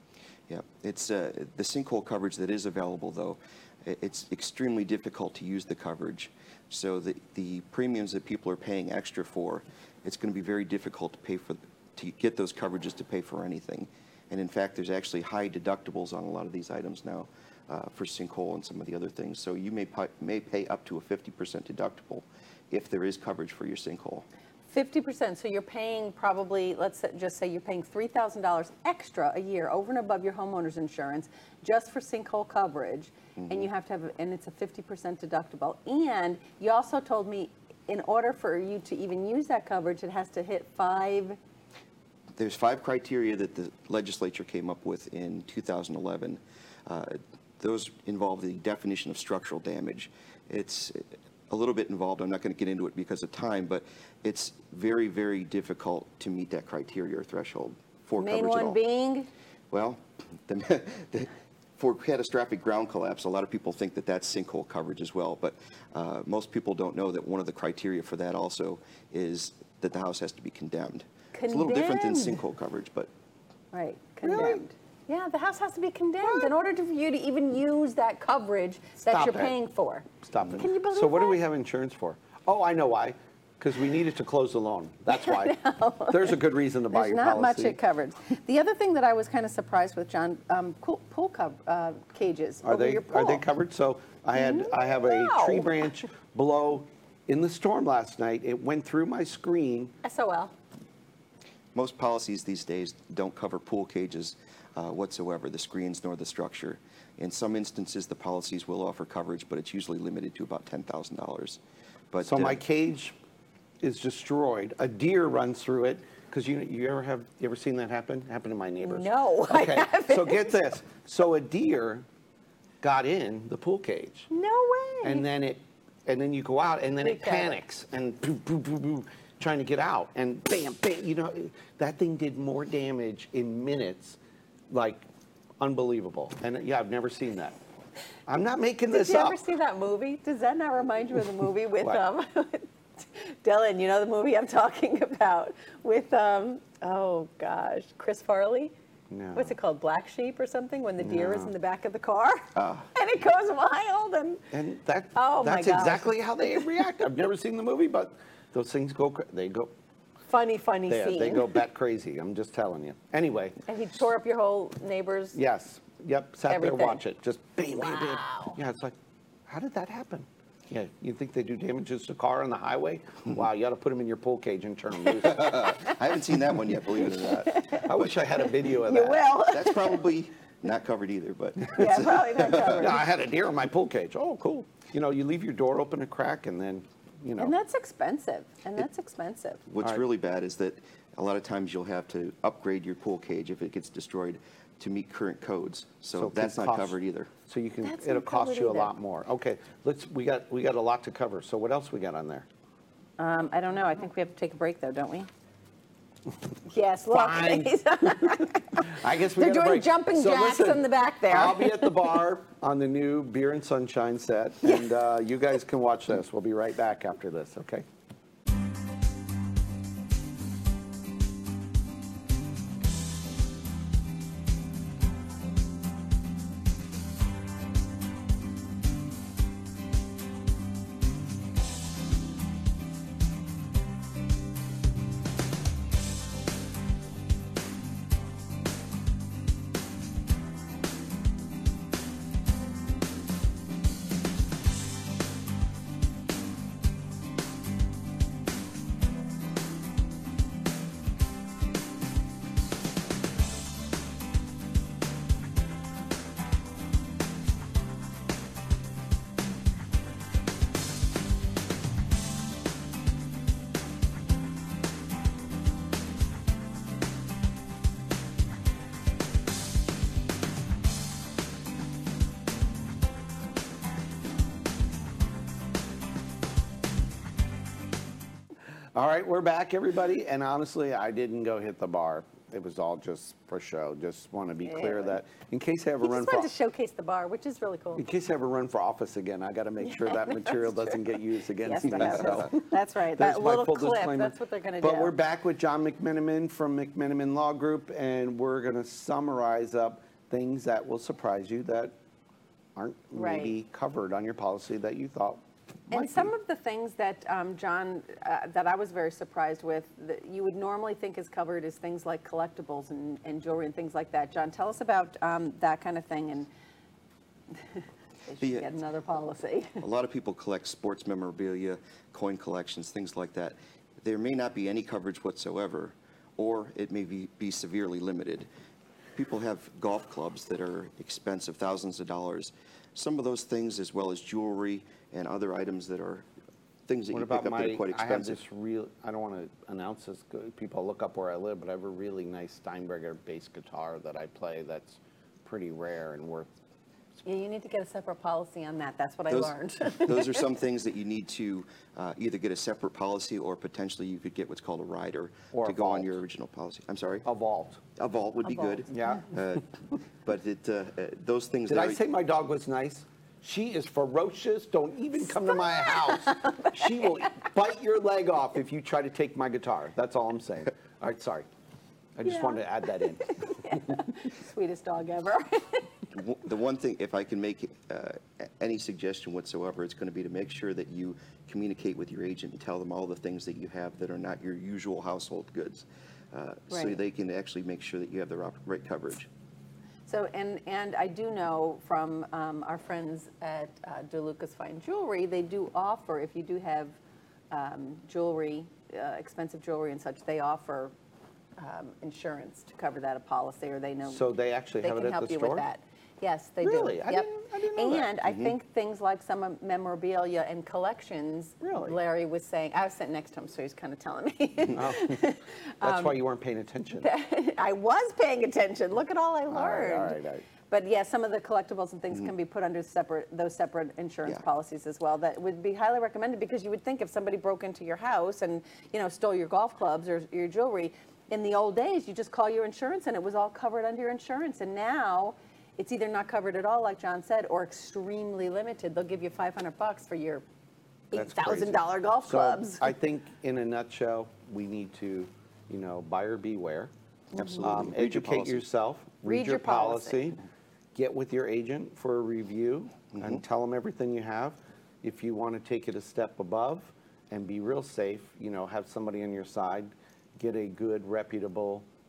Yeah, it's uh, the sinkhole coverage that is available, though. i- It's extremely difficult to use the coverage. So the, the premiums that people are paying extra for, it's going to be very difficult to pay for, to get those coverages to pay for anything. And in fact, there's actually high deductibles on a lot of these items now uh, for sinkhole and some of the other things. So you may, pi- may pay up to a 50% deductible if there is coverage for your sinkhole. Fifty percent, so you're paying probably, let's say- just say you're paying three thousand dollars extra a year over and above your homeowner's insurance just for sinkhole coverage, Mm-hmm. and you have to have, and it's a fifty percent deductible. And you also told me, in order for you to even use that coverage, it has to hit five, there's five criteria that the legislature came up with in 2011. Uh, Those involve the definition of structural damage. It's a little bit involved, I'm not going to get into it because of time, but it's very, very difficult to meet that criteria or threshold for coverage at main all. one being, Well, the, the, for catastrophic ground collapse, a lot of people think that that's sinkhole coverage as well, but uh, most people don't know that one of the criteria for that also is that the house has to be condemned. It's a little different than Condemned. sinkhole coverage, but right, condemned. Yeah, the house has to be condemned in order to- for you to even use that coverage that Stop you're it. paying for. Stop it. Can you believe So what do we that? have insurance for? Oh, I know why. Because we needed to close the loan. That's why. There's a good reason to buy There's your not policy. much it covered. The other thing that I was kind of surprised with, John, um, cool, pool cov- uh, cages Are over they your pool. are they covered? So I had I have a tree No. branch below. In the storm last night, it went through my screen. SOL. most policies these days don't cover pool cages uh, whatsoever, the screens nor the structure. In some instances, the policies will offer coverage, but it's usually limited to about $10,000. But So uh, my cage is destroyed. A deer runs through it because you you ever have you ever seen that happen? Happen to my neighbors. No, I Okay. So get this. So a deer got in the pool cage. No way. and then it, and then you go out, and then it Freak out. panics and boo, boo, boo, boo, trying to get out, and bam, bam, you know, that thing did more damage in minutes, like unbelievable. And yeah, I've never seen that. I'm not making Did this you up. ever see that movie? Does that not remind you of the movie with What? um, Dylan? You know the movie I'm talking about with um, oh gosh, Chris Farley. No. What's it called? Black Sheep or something? When the deer is in the back of the car and it goes wild and Ah. And that, Oh, my that's gosh. exactly how they react. I've never seen the movie, but those things go, cra- they go, funny, funny they, scene. they go bat crazy. I'm just telling you. Anyway, And he tore up your whole neighbor's yes, yep, sat there, Everything. watch it, just bam, bam, bam. Wow. Yeah, it's like, how did that happen? Yeah, you think they do damages to car on the highway? Wow, you ought to put them in your pool cage and turn them loose. I haven't seen that one yet, believe it or not. I wish I had a video of You that. will. That's probably not covered either, but. Yeah, probably not covered. Yeah, I had a deer in my pool cage. Oh, cool. You know, you leave your door open a crack and then, you know. And that's expensive. And that's expensive. What's All right. really bad is that a lot of times you'll have to upgrade your pool cage if it gets destroyed to meet current codes. So it So could that's not cost- covered either. So you can, That's it'll not cost covered you a either. lot more. Okay, let's, we got, we got a lot to cover. So what else we got on there? Um, I don't know. I think we have to take a break, though, don't we? Yes, look. Fine. I guess we They're got a doing break. jumping So jacks listen, in the back there. I'll be at the bar on the new Beer and Sunshine set, and uh, you guys can watch this. We'll be right back after this, okay? All right, we're back, everybody. And honestly, I didn't go hit the bar. It was all just for show. Just want to be clear Yeah. that in case I ever He run just for wanted to showcase the bar, which is really cool. in case I ever run for office again, I got to make sure that material doesn't get used Yes, against me. that so. happens. That's right. There's That my little full clip, disclaimer. that's what they're going to do. But we're back with John McMenamin from McMenamin Law Group, and we're going to summarize up things that will surprise you that aren't Right. maybe covered on your policy that you thought might And be. some of the things that um, John, uh, that I was very surprised with, that you would normally think is covered is things like collectibles and, and jewelry and things like that. John, tell us about um, that kind of thing and they uh, should The- get another policy. A lot of people collect sports memorabilia, coin collections, things like that. There may not be any coverage whatsoever, or it may be, be severely limited. People have golf clubs that are expensive, thousands of dollars. Some of those things, as well as jewelry and other items that are things that What you pick about up that my, are quite I have expensive. this real, I don't want to announce this, g- people look up where I live, but I have a really nice Steinberger bass guitar that I play that's pretty rare and worth, Yeah, you need to get a separate policy on that. That's what I Those- learned. Those are some things that you need to uh, either get a separate policy, or potentially you could get what's called a rider Or to a go on vault. your original policy. I'm sorry? a vault. A vault would be good. vault. Yeah. Uh, But it, uh, uh, those things. Did there- I say my dog was nice? She is ferocious. Don't even come to my house. She will bite your leg off if you try to take my guitar. That's all I'm saying. All right, sorry. I just Yeah. wanted to add that in. Sweetest dog ever. w- the one thing, if I can make uh, a- any suggestion whatsoever, it's going to be to make sure that you communicate with your agent and tell them all the things that you have that are not your usual household goods. uh, So Right. they can actually make sure that you have the rop- right coverage. So, and, and I do know from um, our friends at uh, DeLucas Fine Jewelry, they do offer, if you do have um, jewelry, uh, expensive jewelry and such, they offer um, insurance to cover that, a policy, or they know. So they actually have it at the They can help you store? with that. Yes, they do. Really? I Yep. didn't- I didn't know that. Mm-hmm. And I think things like some of memorabilia and collections. Really? Larry was saying, I was sitting next to him, so he was kind of telling me. That's Um, why you weren't paying attention. I was paying attention. Look at all I learned. all right, Mm-hmm. all right. But yeah, some of the collectibles and things can be put under separate those separate insurance Yeah. policies as well. That would be highly recommended because you would think if somebody broke into your house and you know stole your golf clubs or your jewelry, in the old days you just call your insurance and it was all covered under your insurance. And now, it's either not covered at all, like John said, or extremely limited. They'll give you 500 bucks for your eight That's crazy. thousand dollar golf So clubs. I think, in a nutshell, we need to, you know, buyer beware. Um, Absolutely. Read your educate policy. yourself. Read your policy. Get with your agent for a review Mm-hmm. and tell them everything you have. If you want to take it a step above and be real safe, you know, have somebody on your side, get a good, reputable